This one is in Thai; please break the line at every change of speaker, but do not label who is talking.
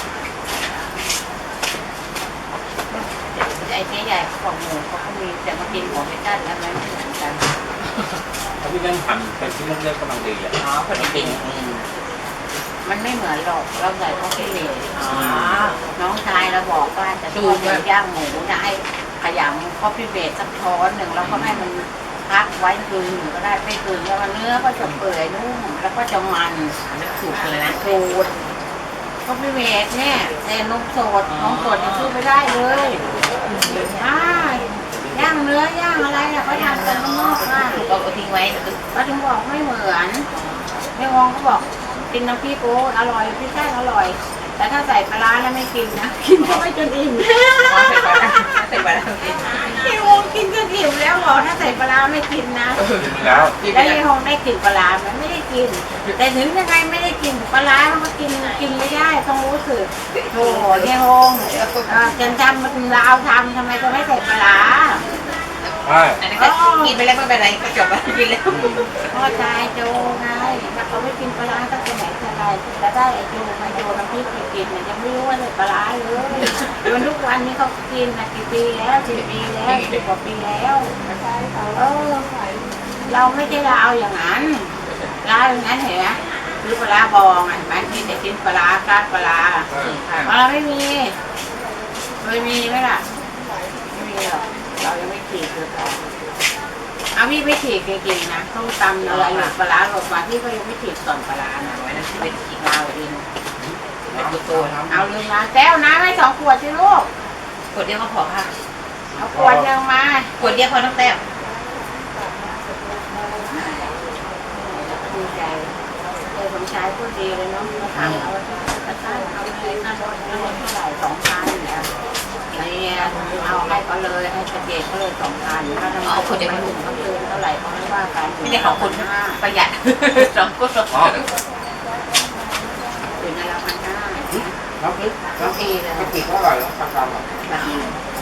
ไอ้เจ๊ใหญ่ของหมูเขาก็มีแต่มากินของไม่ได้แล้วไม่เหมือนกัน
ถ้าพี่เล่นหั่นเป็นชิ้นเล็กๆกำลังดีอะ
อ๋อคนละกินมันไม่เหมือนหรอกเราใส่ข้าวขี้เหล็กน้องชายเราบอกว่าจะทอดหมูย่างหมูนะให้ขยำข้าวพิเบตสักช้อนหนึ่งแล้วก็ให้มัน พักไว้คืนหนึ่งก็ได้ไม่คืนแล้วเนื้อก็จะเปื่อยนุ่มแล้วก็จะมันสูตรเลยนะสูตรข้าวพิเบตเนี่ยแต่นมสดนมสดยังซื้อไม่ได้เลยอ่าย่างเนื้อย่างอะไรอะเขาทำกันข้างนอกอะ
เราก็ทิ้งไว้
ก็ถึงบอกไม่เหมือนแม่วองก็บอกกินน้ำพริกโอ้อร่อยพริกแห้งอร่อย แต่ถ้าใส่ปลาร้าแล้วไม่กินนะกินเข้าไปจนอิ่ม
ใส่ไปแล้วกิน
พี่โอกินจนอิ่ มแล้วบอกถ้าใส่ปลาร้าไม่กินนะ
แล้ว
กิน
แล้ว
ไป
ยี่
แล้ว
ห้องได้กลิ่นปลาร้าไหมันไม่ได้กิน แต่ถึงยังไงไม่ได้กินปลาร้ามันก็กินกินไม่ได้ต้องรู้สึกโอ้โหยี่ห้องอ่าจันทำมันลาวทำทำไมจะไม่ใส่ปลาร้า
ใช่
อันนี้ก็กินไปแล้วไม่เป็นไรก็จบแล้วกินแล้ว
พ่อชายโจไงถ้าเขาไม่กินปลาร้าตั้งแต่ไหนแต่ไรจะได้ไอ้โจมาโจน้ำพริกให้กินเนี่ยยังไม่รู้ว่าใส่ปลาร้าเลยจนทุก วันนี้เขากินมากี่ปีแล้วสิบปีแล้วสิบกว่าปีแล้วเออเราไม่ใช่เราเอาอย่างนั้นเราอย่างนั้นเห็นไหมหรือปลาร้าบองอะมันมีแต่กินปลาร้ากาดปลาร้าของเราไม่มีไม่มีไหมล่ะไม่มีหรอกเรายังไม่ขีดเลยค่ะเอาพี่ไม่ถีบจริงๆนะต้องตำเนื้อหรือปลาร้าหลดมาพี่ก็ยังไม่ถีบก่อนปลาร้านะ
ไว้นะเป็นอีก
เราเอง
เป็นโตๆนะ
เอาลืมมาแก้วน้ำให้สองขวดสิลูก
ขวดเดียวก็พอค่ะ
เอาขวดยังมา
ขวดเดียวพอน้องแต้ว
ดีใจเจอสมชายพูดดีเลยเนาะมาถามเอากระตั้งเอาเลยนั่นรถนั่นรถเท่าไหร่สองพันเนี่ยเนี่ยเอาให้เขาเลยให้กระเจดเขาเลยสองพันถ้าทำเอาคนเดียวมันถึงเขาคืนเท่าไหร่เขาไม่ว่ากัน
ไม่ได้ของคุณประหยัดสองคน
อ๋อ
คืนละพันห้า
น้ำพริก
น้องพีเลย
น้ำพริกเท่าไหร่แล้วตามๆอะ
แบบนี้